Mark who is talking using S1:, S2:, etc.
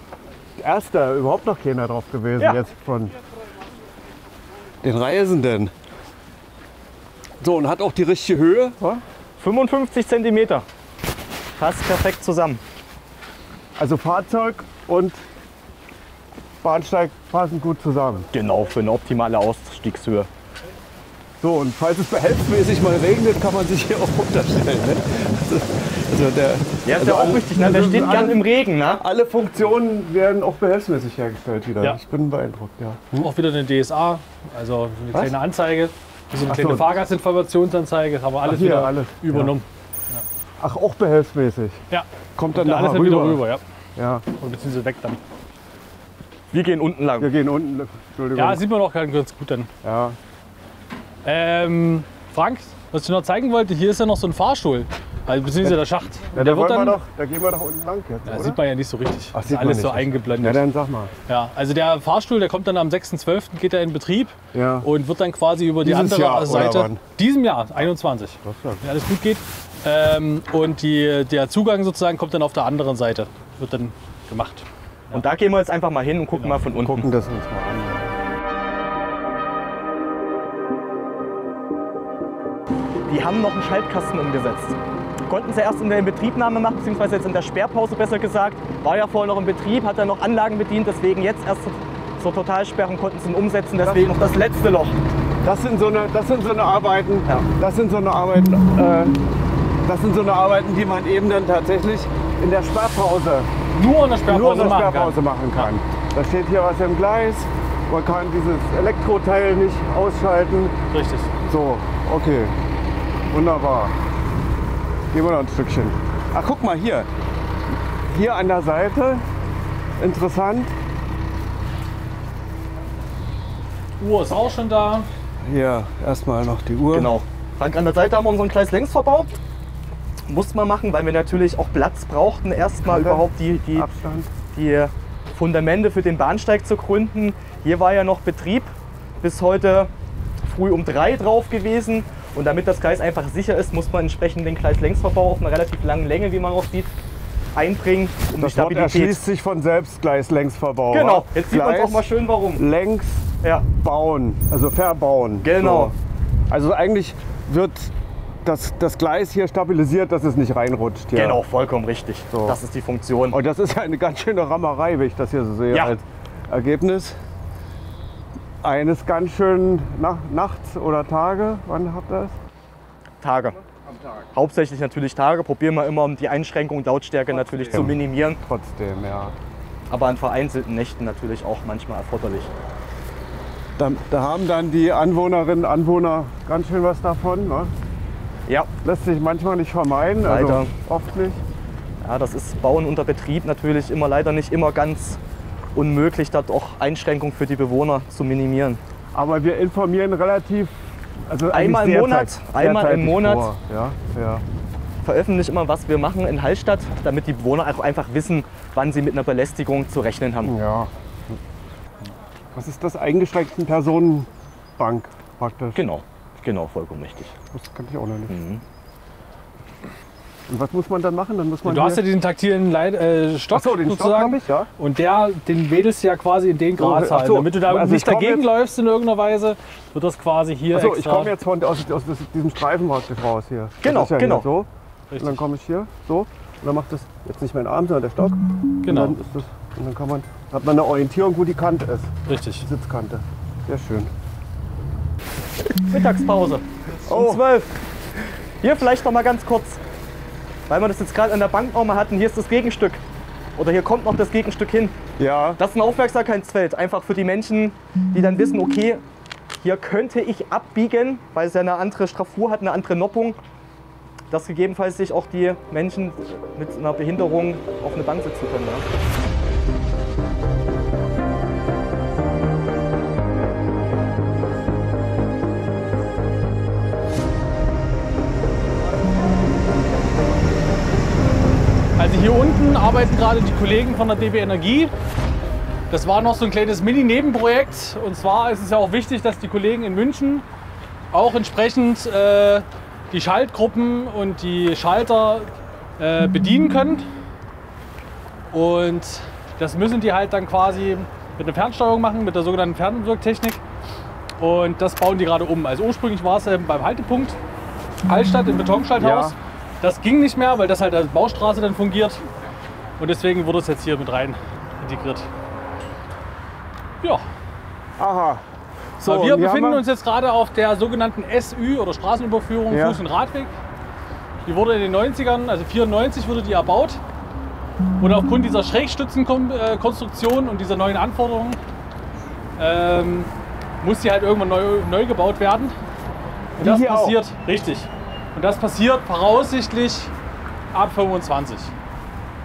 S1: Erster, überhaupt noch keiner drauf gewesen
S2: Ja.
S1: jetzt von den Reisenden. So, und hat auch die richtige Höhe. wa?
S2: 55 cm. Passt perfekt zusammen.
S1: Also Fahrzeug und Bahnsteig passen gut zusammen.
S2: Genau, für eine optimale Ausstiegshöhe.
S1: So, und falls es behelfsmäßig mal regnet, kann man sich hier auch runterstellen. Ne? Also, also der,
S2: Ja, ist
S1: also
S2: ja auch
S1: alle-
S2: wichtig, ne? Der steht
S1: alle-
S2: gern im Regen, ne?
S1: Alle Funktionen werden auch behelfsmäßig hergestellt wieder.
S3: Ja.
S1: Ich bin beeindruckt, ja.
S3: Auch wieder eine DSA, also eine
S1: Was?
S3: kleine Anzeige, so eine
S1: Ach
S3: kleine
S1: so.
S3: Fahrgastinformationsanzeige, das haben wir alles
S1: hier,
S3: wieder
S1: alles,
S3: übernommen.
S1: Ach, auch behelfsmäßig.
S3: Ja,
S1: Kommt dann
S3: ja. alles
S1: nachher
S3: dann wieder
S1: rüber.
S3: rüber, ja.
S1: Ja,
S3: Oder beziehungsweise weg dann.
S2: Wir gehen unten lang.
S1: wir gehen unten. Entschuldigung.
S3: Ja, sieht man auch ganz ganz gut dann.
S1: ja.
S3: Ähm, Frank, was ich noch zeigen wollte, hier ist ja noch so ein Fahrstuhl. Also beziehungsweise der Schacht.
S1: ja da,
S3: der
S1: wir
S3: dann,
S1: doch, da gehen wir doch unten lang jetzt,
S3: ja, sieht man ja nicht so richtig.
S1: Ach, sieht man
S3: alles
S1: nicht.
S3: so
S1: Ja,
S3: eingeblendet.
S1: dann sag mal.
S3: Ja, also der Fahrstuhl, der kommt dann am 6.12. geht er in Betrieb
S1: Ja.
S3: und wird dann quasi über die
S1: Dieses
S3: andere
S1: Jahr, oder
S3: Seite.
S1: wann?
S3: Diesem Jahr, 21.
S1: Das ist ja-
S3: Wenn alles gut geht. Ähm, und die, der Zugang sozusagen kommt dann auf der anderen Seite. Wird dann gemacht.
S2: Und da gehen wir jetzt einfach mal hin und gucken
S3: Genau.
S2: mal von unten.
S1: Gucken das uns mal an.
S2: Die haben noch einen Schaltkasten umgesetzt. Konnten sie erst in der Inbetriebnahme machen, beziehungsweise jetzt in der Sperrpause besser gesagt. War ja vorher noch im Betrieb, hat dann noch Anlagen bedient, deswegen jetzt erst zur- Totalsperrung konnten sie ihn umsetzen, deswegen noch das letzte Loch.
S1: Das sind so eine, das sind so eine Arbeiten,
S2: Ja.
S1: das sind so eine Arbeiten, äh, das sind so eine Arbeiten, die man eben dann tatsächlich in der Sperrpause,
S3: Nur in der Sperrpause
S1: nur in der
S3: machen
S1: Sperrpause
S3: kann.
S1: machen kann. Da steht hier was im Gleis, man kann dieses Elektroteil nicht ausschalten.
S3: Richtig.
S1: So, okay, wunderbar. Gehen wir noch ein Stückchen. Ach, guck mal hier, hier an der Seite, interessant.
S3: Uhr ist auch schon da.
S1: Hier erstmal noch die Uhr.
S2: Genau. Frank, an der Seite haben wir unseren Gleislängsverbau. Muss man machen, weil wir natürlich auch Platz brauchten, erstmal überhaupt die, die, die Fundamente für den Bahnsteig zu gründen. Hier war ja noch Betrieb bis heute früh um drei drauf gewesen. Und damit das Gleis einfach sicher ist, muss man entsprechend den Gleislängsverbau auf einer relativ langen Länge, wie man auch sieht, einbringen, um die
S1: Das Wort
S2: Stabilität.
S1: erschließt sich von selbst Gleislängsverbau.
S2: Genau, jetzt sieht man es auch mal schön, warum.
S1: Längs
S2: Ja,
S1: bauen, also verbauen.
S2: Genau.
S1: So. Also eigentlich wird das, das Gleis hier stabilisiert, dass es nicht reinrutscht. Hier.
S2: genau, vollkommen richtig.
S1: So.
S2: Das ist die Funktion.
S1: Und das ist ja eine ganz schöne Rammerei, wenn ich das hier so sehe
S2: Ja.
S1: als Ergebnis. Eines ganz schön nach, nachts oder Tage. Wann habt ihr das?
S2: Tage. Hauptsächlich natürlich Tage. Probieren wir immer, um die Einschränkung Lautstärke natürlich zu minimieren.
S1: Trotzdem, ja.
S2: Aber an vereinzelten Nächten natürlich auch manchmal erforderlich.
S1: Da, da haben dann die Anwohnerinnen und Anwohner ganz schön was davon. Ne?
S2: Ja,
S1: Lässt sich manchmal nicht vermeiden, also
S2: Leider.
S1: oft nicht.
S2: ja, das ist Bauen unter Betrieb natürlich immer leider nicht immer ganz unmöglich, dort auch Einschränkungen für die Bewohner zu minimieren.
S1: Aber wir informieren relativ. Also
S2: Einmal im Monat,
S1: zeit-
S2: einmal im Monat.
S1: Vor. Ja, ja.
S2: Veröffentlichen immer, was wir machen in Hallstatt, damit die Bewohner auch einfach wissen, wann sie mit einer Belästigung zu rechnen haben.
S1: ja. Was ist das? Eingeschränkten Personenbank praktisch.
S2: Genau, genau, vollkommen richtig.
S1: Das kann ich auch noch nicht.
S2: Mhm.
S1: Und was muss man dann machen? Dann muss man
S3: Du hast ja diesen taktilen Leit äh, Stock
S1: so, den Stock
S3: sozusagen.
S1: habe ich, ja.
S3: Und der, den wedelst du ja quasi in den
S1: So, ach
S3: Grazahlen.
S1: so,
S3: Damit du da
S1: also
S3: nicht dagegen läufst in irgendeiner Weise, wird das quasi hier
S1: Achso, ich komme jetzt von, aus, aus diesem Streifen raus hier.
S2: Genau,
S1: ja
S2: genau.
S1: So. Und dann komme ich hier so. Und dann macht das jetzt nicht mein Arm, sondern der Stock.
S3: Genau,
S1: Und dann, das, und dann kann man, hat man eine Orientierung, wo die Kante ist.
S3: richtig.
S1: Die Sitzkante. Sehr schön.
S2: Mittagspause. Um
S1: Oh.
S2: 12. Hier vielleicht noch mal ganz kurz, weil wir das jetzt gerade an der Bank noch mal hatten. Hier ist das Gegenstück. Oder hier kommt noch das Gegenstück hin.
S1: Ja,
S2: Das ist ein Aufmerksamkeitsfeld. Einfach für die Menschen, die dann wissen, okay, hier könnte ich abbiegen, weil es ja eine andere Straffur hat, eine andere Noppung. Dass gegebenenfalls sich auch die Menschen mit einer Behinderung auf eine Bank sitzen können. Ja.
S3: Also hier unten arbeiten gerade die Kollegen von der DB Energie. Das war noch so ein kleines Mini-Nebenprojekt. Und zwar ist es ja auch wichtig, dass die Kollegen in München auch entsprechend äh, die Schaltgruppen und die Schalter äh, bedienen können. Und das müssen die halt dann quasi mit einer Fernsteuerung machen, mit der sogenannten Fernwirktechnik. Und das bauen die gerade um. Also ursprünglich war es ähm, beim Haltepunkt Hallstatt im Betonschalthaus.
S1: Ja.
S3: Das ging nicht mehr, weil das halt als Baustraße dann fungiert. Und deswegen wurde es jetzt hier mit rein integriert. Ja,
S1: aha. So,
S3: aber wir befinden
S1: wir-
S3: uns jetzt gerade auf der sogenannten SÜ oder Straßenüberführung
S1: Ja.
S3: Fuß- und Radweg. Die wurde in den 90ern, also 94 wurde die erbaut. Und aufgrund dieser Schrägstützenkonstruktion und dieser neuen Anforderungen ähm, muss die halt irgendwann neu, neu gebaut werden. Und das
S1: hier auch.
S3: passiert, richtig. Und das passiert voraussichtlich ab 25.